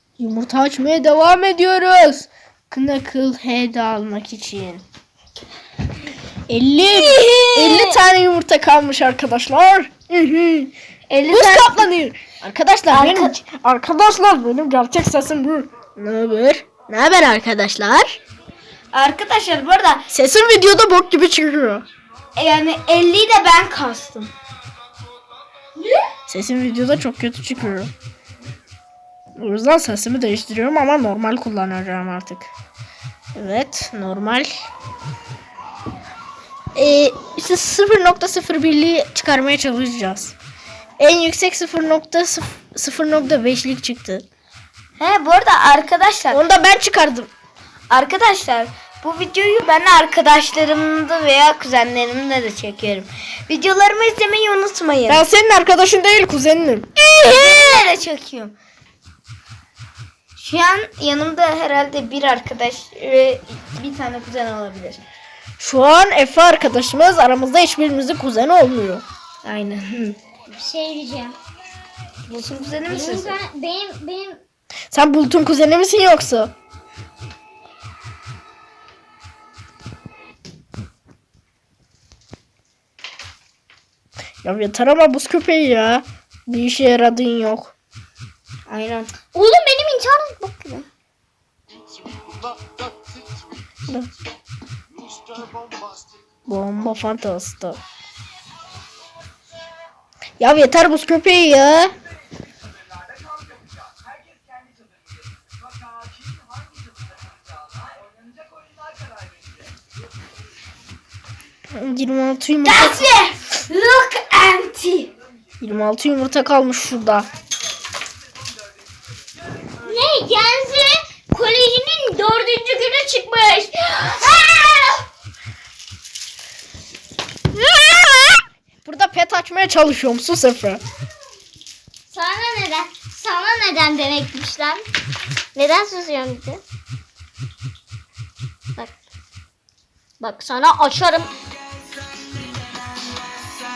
Yumurta açmaya devam ediyoruz. Knuckle head almak için. 50 50 tane yumurta kalmış arkadaşlar. 50 Buz kaplanıyor. Arkadaşlar Arka- benim arkadaşlar benim gerçek sesim bu. Ne haber? Ne haber arkadaşlar? Arkadaşlar bu arada Sesim videoda bok gibi çıkıyor. yani 50'yi de ben kastım. Sesim videoda çok kötü çıkıyor. O yüzden sesimi değiştiriyorum ama normal kullanacağım artık. Evet normal. Ee, işte 0.01'liği çıkarmaya çalışacağız. En yüksek 0.0.5'lik çıktı. He bu arada arkadaşlar Onu da ben çıkardım. arkadaşlar bu videoyu ben arkadaşlarımda veya kuzenlerimle de çekiyorum. Videolarımı izlemeyi unutmayın. Ben senin arkadaşın değil kuzeninim. Ben de çekiyorum. Şu an yanımda herhalde bir arkadaş ve bir tane kuzen olabilir. Şu an Efe arkadaşımız aramızda hiçbirimizin kuzeni olmuyor. Aynen. Bir şey diyeceğim. Bulsun kuzeni misin Benim, sen? ben- benim, benim Sen Bulut'un kuzeni misin yoksa? Ya yeter ama buz köpeği ya. Bir işe yaradığın yok. Aynen. Oğlum benim internet bok gibi. Bomba fantasta. Ya yeter buz köpeği ya. Yirmi altı yumurta. Look empty. 26 yumurta kalmış şurada. Ne? Kendisi kolejinin dördüncü günü çıkmış. Aa! Burada pet açmaya çalışıyorum sus Efe. Sana neden? Sana neden demekmiş lan? Neden susuyorsun bir de? Bak. Bak sana açarım.